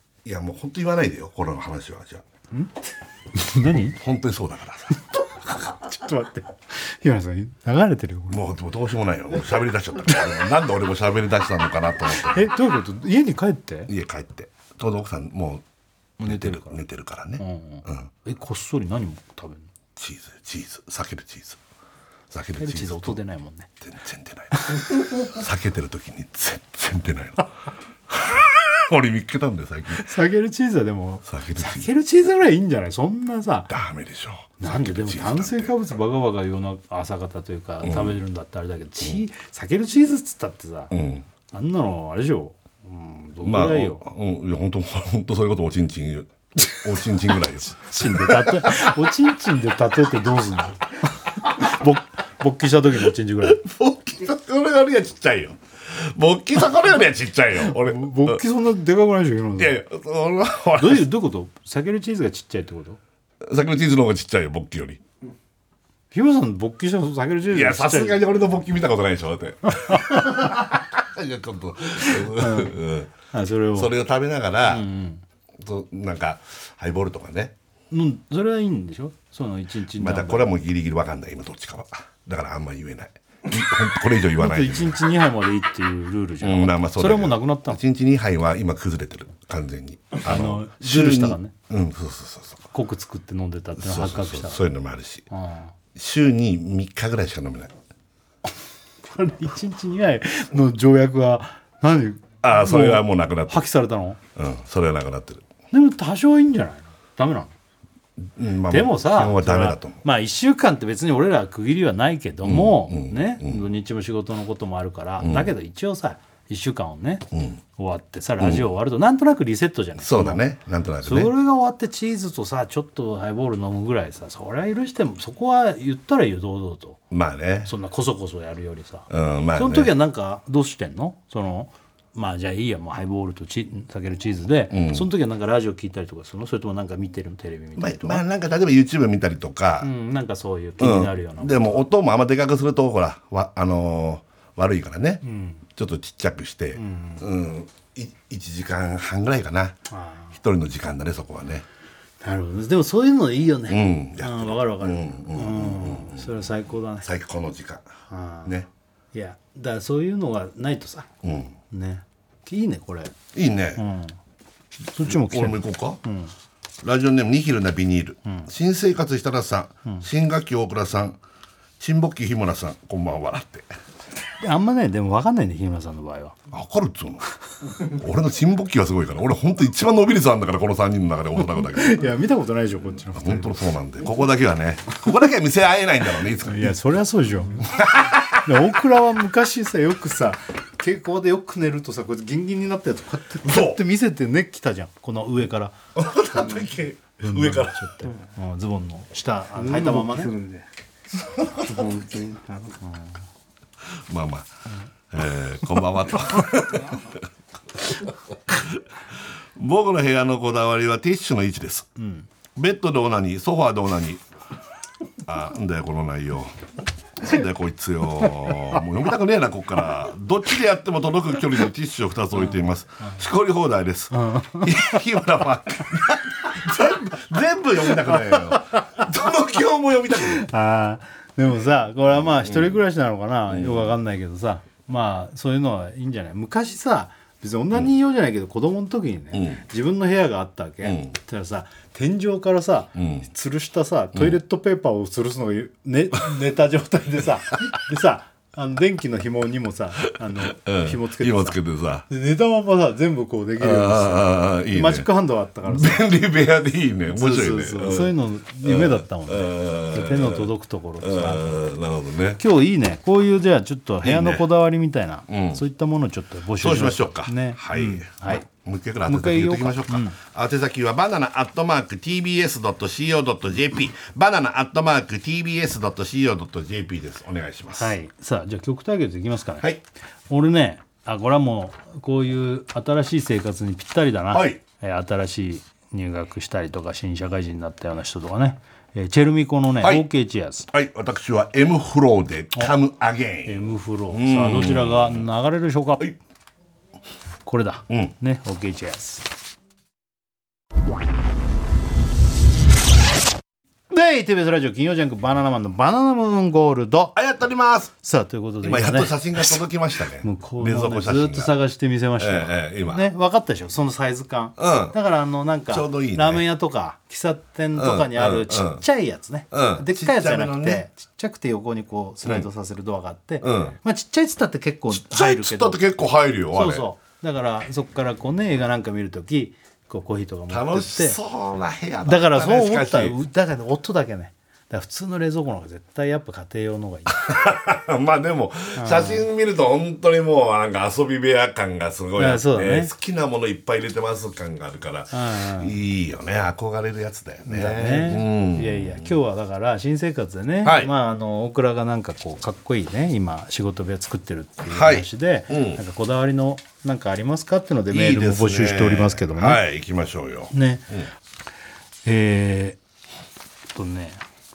いやもう本当言わないでよこれの話はじゃあ 何本当にそうだからさちょっと待って日村さん流れてるよこもうもうどうしようもないよもう喋り出しちゃったからなんで俺も喋り出したのかなと思っれえどういうこと家に帰ってて家帰ってちょうど奥さんもう寝てる寝てるからね、うんうん、えこっそり何も食べるのチーズチーズ避けるチーズ避けペるルチーチーズズ音音で出ないもんね全然出ない避けてる時に全然出ない の俺見っけたんだよ最近下げるチーズはでも避けるチー下ズげるチーズぐらいいいんじゃないそんなさダメでしょなんででも避けるチーズなんて炭水化物バカバカ夜の朝方というか食べるんだってあれだけど、チー避けるチーズっつったってさ、うんあんなのあれでしょ、うん、どんぐまあ、らいよ、うん、いや本当本当そういうことおちんちんよおちんちんぐらいよ ちんで 例えおちんちんで例えてどうすんの ぼ勃起した時のおちんちんぐらい勃起魚よりはちっちゃいよ勃起魚よりはちっちゃいよ俺勃起そんなでかくないでしょ今のいやいや俺はどういうどういうこと避けるチーズがちっちゃいってことさっきのチーズの方がちっちゃいよ勃起より日村さん勃起したの避けるチーいズがやちっさちゃすいがに俺の勃起見たことないでしょだって いやちょっと、うんあそれをそそれ,、れを食べながら、となんかハイボールとかねうん、それはいいんでしょその一日またこれはもうギリギリわかんない今どっちかはだからあんま言えないいほんとこれ以上言わあなとい一日二杯までいいっていうルールじゃん、うんまあまあそうだれけはどもうなくなったの一日二杯は今崩れてる完全にああのシュールしたからね週にうんそうそうそうそう濃く作って飲んでたっていうのそうはそ発う覚そうしたそういうのもあるしうん週に3日ぐらいしか飲めないこれ 一日二杯の条約は何ああそれはもうなくなって破る棄されたのうんそれはなくなってる、でも多少いいんじゃないのダメなのうんまあでも基さ本はダメだと思うそれはまあ1週間って別に俺らは区切りはないけども、ね、土日も仕事のこともあるから、だけど一応さ1週間をね、ん終わってさラジオ終わると、なんとなくリセットじゃないそうだねなんとなくそれねが終わってチーズとさちょっとハイボール飲むぐらいさそれは許してもそこは言ったらいいよ堂々とまあねそんなこそこそやるよりさ、うんまあねその時はなんかどうしてんのそのまあじゃあいいやもうハイボールとチ酒のチーズで、その時はなんかラジオ聞いたりとかするのそれともなんか見てるのテレビ見またありとか、まあなんか例えば YouTube 見たりとか、うん、なんかそういう気になるような、うんでも音もあんまでかくするとほらわあのー悪いからね、ちょっとちっちゃくして、うんい1時間半ぐらいかなあ一人の時間だねそこはねーなるほどでもそういうのいいよねうんうんわ、かるわかるうん、それは最高だね最高の時間あーねいやだからそういうのがないとさうんねいいねこれいいね、そっちも来て俺るも行こうか、ラジオネームニヒルなビニール、新生活設楽さん、新学期大倉さん新木期日村さんこんばんはってあんまねでも分かんないね日村さんの場合はわかるっつうの俺の新木期はすごいから俺ほんと一番伸び率あんだからこの3人の中で大人だけどいや見たことないでしょこっちの本当にそうなんでここだけはねここだけは見せ合えないんだろうねいつかいやそりゃそうでしょで大倉は昔さよくさ稽古場でよく寝るとさこいつギンギンになったやつこうやってこうやって見せてね来たじゃんこの上 から上からちょっと、うん、ズボンの下あの履いたままするねんで本当にあのまあまあ、えーこんばんはと僕の部屋のこだわりはティッシュの位置です、ベッドでオナニーソファーでオナニーあなんだよこの内容なんだよこいつよもう読みたくねえなこっからどっちでやっても届く距離のティッシュを2つ置いていますしこり放題です、日村は全部全部読みたくないよどの行も読みたくないあーでもさこれはまあ一人暮らしなのかな、よくわかんないけどさまあそういうのはいいんじゃない昔さ別に女に言おうじゃないけど、子供の時にね、自分の部屋があったわけ、そしたらさ天井からさ、吊るしたさトイレットペーパーを吊るすの が、ね、寝た状態でさでさあの電気の紐にもさあの、うん紐つけてさ紐つけてさで寝たままさ全部こうできるようにさあーあーあーいいねマジックハンドがあったからさ便利部屋でいいね面白いねそうそうそうそういうの夢だったもんねうん手の届くところとさうんなるほどね今日いいねこういうじゃあちょっと部屋のこだわりみたいなそういったものをちょっと募集そうしましょうかねはい、うんはいもう一回ぐらい宛先言っておきましょうか宛先はバナナアットマーク TBS.CO.JP バナナアットマーク TBS.CO.JP ですお願いしますはいさあじゃあ曲対決いきますかねはい俺ねあこれはもうこういう新しい生活にぴったりだな、はいえー新しい入学したりとか新社会人になったような人とかね、えーチェルミコのね、はい OK チェアスはい私は M フローで Come Again M フローさあどちらが流れるでしょうかいこれだ、んね OK チェアスで TBS ラジオ金曜ジャンク「バナナマンのバナナムーンゴールドあやっております」さあということで今やっねと写真が届きましたね向こう冷の蔵ね庫ず写真ーっとが探してみせましたよ、ええええ今ね分かったでしょそのサイズ感、うんだからあのなんかちょうどいいねラーメン屋とか喫茶店とかにあうんうんうるんちっちゃいやつね、うんでっかいやつじゃなちっちゃめのくてちっ,、ねちゃくて横にこうスライドさせるドアがあって、うんまあ、ちっちゃいっつったって結構ちゃ入いるつけったっどて結構入るよあそれうそうだからそこからこうね映画なんか見るときこうコーヒーとか持ってって楽しそうな部屋だったねだからそう思ったらしかしうだからね音だけねだから普通の冷蔵庫の方が絶対やっぱ家庭用の方がい いまあでも写真見ると本当にもうなんか遊び部屋感がすごいああっそうだて、ね好きなものいっぱい入れてます感があるからうんうんいいよね憧れるやつだよねだね、うん、いやいや今日はだから新生活でね、はいまあ、あの大倉がなんかこうかっこいいね今仕事部屋作ってるっていうはい話で、うんなんかこだわりのなんかありますかっていうのでメいーいルでもすね募集しておりますけどもね。はい行きましょうよねえー、っとね